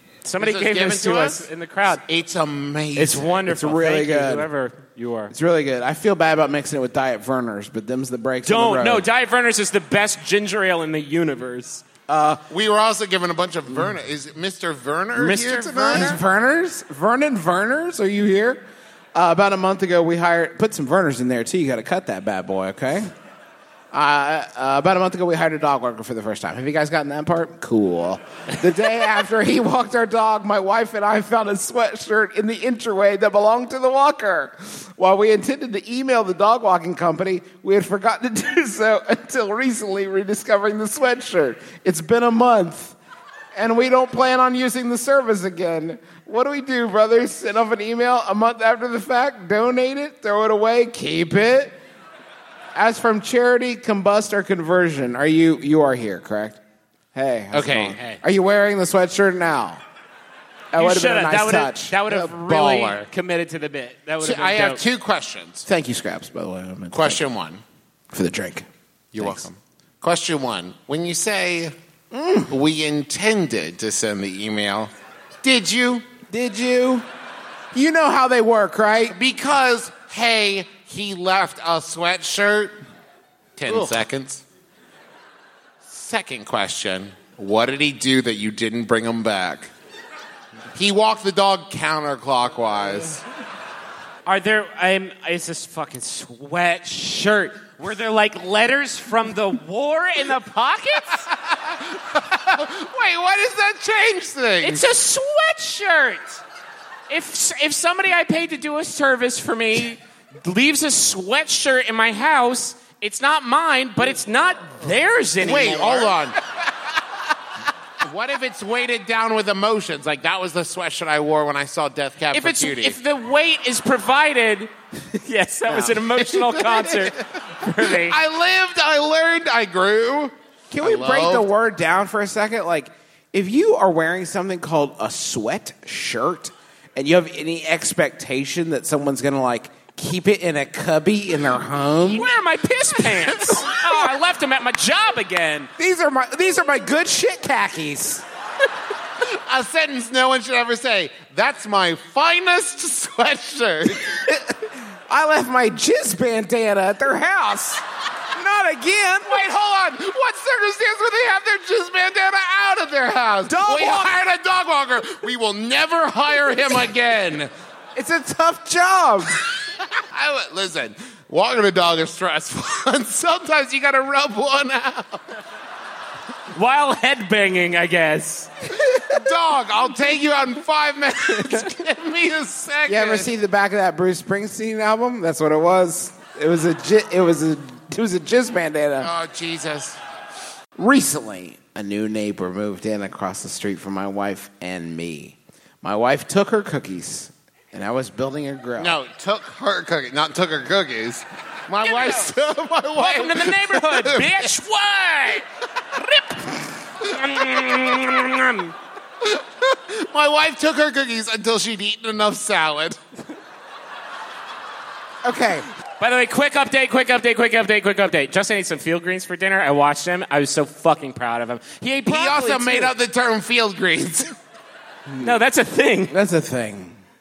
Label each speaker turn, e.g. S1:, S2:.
S1: Somebody
S2: Is this
S1: gave
S2: given
S1: this
S2: to
S1: to
S2: us?
S1: us in the crowd.
S2: It's amazing.
S1: It's wonderful.
S3: It's really
S1: Thank you,
S3: good.
S1: whoever you are.
S3: It's really good. I feel bad about mixing it with Diet Verner's, but them's the breaks. on the
S1: Don't
S3: road.
S1: no. Diet Verner's is the best ginger ale in the universe.
S2: we were also given a bunch of Verner. Is it Mr. Verner here
S1: Mr.
S2: tonight?
S3: Is Verners? Vernon Verners? Are you here? Uh, about a month ago, we hired, put some Verners in there too. You got to cut that bad boy, okay? Uh, uh, about a month ago, we hired a dog walker for the first time. Have you guys gotten that part? Cool. The day after he walked our dog, my wife and I found a sweatshirt in the entryway that belonged to the walker. While we intended to email the dog walking company, we had forgotten to do so until recently rediscovering the sweatshirt. It's been a month and we don't plan on using the service again. What do we do, brothers? Send off an email a month after the fact, donate it, throw it away, keep it? as from charity, combust, or conversion, are you you are here, correct? Hey. how's it
S2: Okay.
S3: going?
S2: Hey.
S3: Are you wearing the sweatshirt now? That
S1: You
S3: would have been
S1: shoulda.
S3: a nice
S1: that would've-
S3: touch.
S1: That would have
S2: Baller.
S1: really committed to the bit. That would have been
S2: I have
S1: dope.
S2: two questions.
S3: Thank you, Scraps. By the way, I meant to
S2: Question one.
S3: thank you for the drink.
S2: You're welcome. Question one. When you say we intended to send the email, did you?
S3: Did you? You know how they work, right?
S2: Because, hey, he left a sweatshirt. 10 seconds. Second question What did he do that you didn't bring him back? He walked the dog counterclockwise.
S1: Are there? I'm. It's this fucking sweatshirt. Were there like letters from the war in the pockets?
S2: Wait, what does that change
S1: It's
S2: things?
S1: a sweatshirt. If if somebody I paid to do a service for me leaves a sweatshirt in my house, it's not mine, but it's not theirs anymore.
S2: Wait, hold on. What if it's weighted down with emotions? Like that was the sweatshirt I wore when I saw Death Cab
S1: If
S2: for
S1: it's
S2: Cutie.
S1: if the weight is provided, yes, that was an emotional concert for me.
S2: I lived, I learned, I grew.
S3: Can we
S2: I
S3: break the
S2: loved-
S3: word down for a second? Like, if you are wearing something called a sweat shirt and you have any expectation that someone's going to, like, keep it in a cubby in their home.
S1: Where are my piss pants? oh, I left them at my job again.
S3: These are my these are my good shit khakis.
S2: A sentence no one should ever say. That's my finest sweatshirt.
S3: I left my jizz bandana at their house. Not again.
S2: Wait, hold on. What circumstance would they have their jizz bandana out of their house?
S3: Dog
S2: we
S3: walker.
S2: hired a dog walker. We will never hire him again.
S3: It's a tough job.
S2: I would- listen, walking a dog is stressful, and sometimes you gotta rub one out.
S1: While headbanging, I guess.
S2: Dog, I'll take you out in five minutes. Give me a second.
S3: You ever see the back of that Bruce Springsteen album? That's what it was. It was a ji- it was a it was a jizz bandana.
S2: Oh Jesus!
S3: Recently, a new neighbor moved in across the street from my wife and me. My wife took her cookies, and I was building a grill.
S2: No, took her cookies, not took her cookies. My
S1: Get
S2: wife, my wife.
S1: Welcome to the neighborhood, bitch. Why? Rip.
S2: My wife took her cookies until she'd eaten enough salad.
S3: Okay,
S1: By the way, quick update, quick update, quick update, quick update. Justin ate some field greens for dinner. I watched him. I was so fucking proud of him. He ate broccoli
S2: he also
S1: too.
S2: made up the term field greens.
S1: No, that's a thing.
S3: that's a thing.